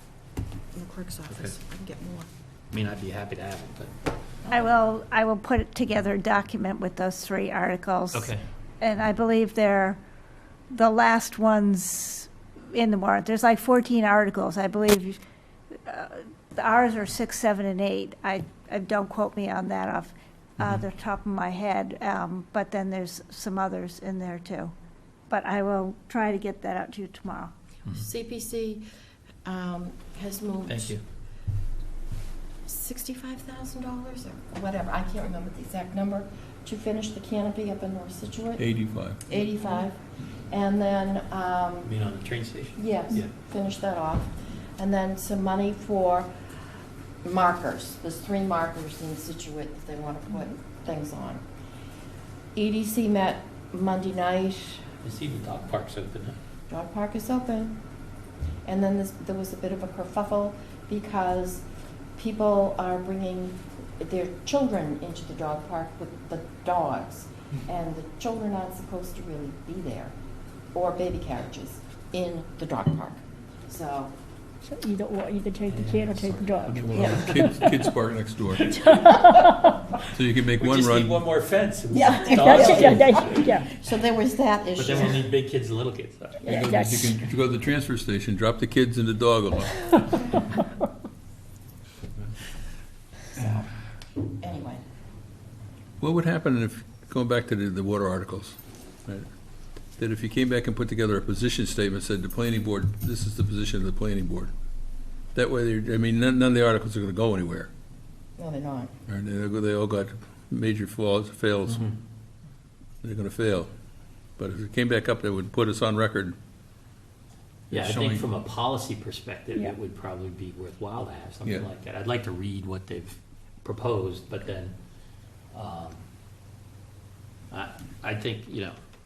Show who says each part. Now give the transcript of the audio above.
Speaker 1: clerk's office. I can get more.
Speaker 2: I mean, I'd be happy to have it, but.
Speaker 3: I will, I will put together a document with those three articles.
Speaker 2: Okay.
Speaker 3: And I believe they're the last ones in the warrant. There's like 14 articles, I believe. uh, Ours are six, seven, and eight. I, I- don't quote me on that off uh,
Speaker 2: Mhm.
Speaker 3: the top of my head. Um, But then there's some others in there too. But I will try to get that out to you tomorrow.
Speaker 1: CPC um, has moved.
Speaker 2: Mm-hmm. Thank you.
Speaker 1: Sixty-five thousand dollars or whatever, I can't remember the exact number, to finish the canopy up in North Situate,
Speaker 4: 85.
Speaker 1: eighty-five. And then,
Speaker 2: I
Speaker 1: um,
Speaker 2: mean, on the train station?
Speaker 1: yes,
Speaker 2: Yeah.
Speaker 1: finish that off. And then some money for markers, there's three markers in Situate that they want to put things on. EDC met Monday night,
Speaker 2: It's even dog parks open now.
Speaker 1: dog park is open. And then this, there was a bit of a kerfuffle because people are bringing their children into the dog park with the dogs.
Speaker 2: Hmm.
Speaker 1: And the children aren't supposed to really be there, or baby carriages in the dog park. So,
Speaker 5: So either or, either take the kid or take the dog.
Speaker 4: Well, Kids, kids park next door. So you can make
Speaker 2: We
Speaker 4: one
Speaker 2: just need one
Speaker 4: run.
Speaker 2: more fence. and
Speaker 1: Yeah.
Speaker 2: dogs
Speaker 5: Yeah,
Speaker 2: can-
Speaker 5: yeah, yeah.
Speaker 1: so there was that
Speaker 2: But
Speaker 1: issue.
Speaker 2: then we'll need big kids and little kids. sorry.
Speaker 4: You
Speaker 5: Yeah,
Speaker 4: go- You
Speaker 5: yes.
Speaker 4: can you go to the transfer station, drop the kids in the dog alone.
Speaker 1: So, anyway,
Speaker 4: What would happen if, going back to the, the water articles, right, that if you came back and put together a position statement, said the planning board, this is the position of the planning board? That way, they're- I mean, none, none of the articles are gonna go anywhere.
Speaker 1: no, they're not.
Speaker 4: And they all- they all got major flaws, fails.
Speaker 2: Mm-hmm.
Speaker 4: They're gonna fail. But if it came back up, that would put us on record.
Speaker 2: Yeah, I
Speaker 4: Showing-
Speaker 2: think from a policy perspective,
Speaker 5: Yeah.
Speaker 2: it would probably be worthwhile to have something
Speaker 4: Yeah.
Speaker 2: like that. I'd like to read what they've proposed, but then, um, I, I think, you know,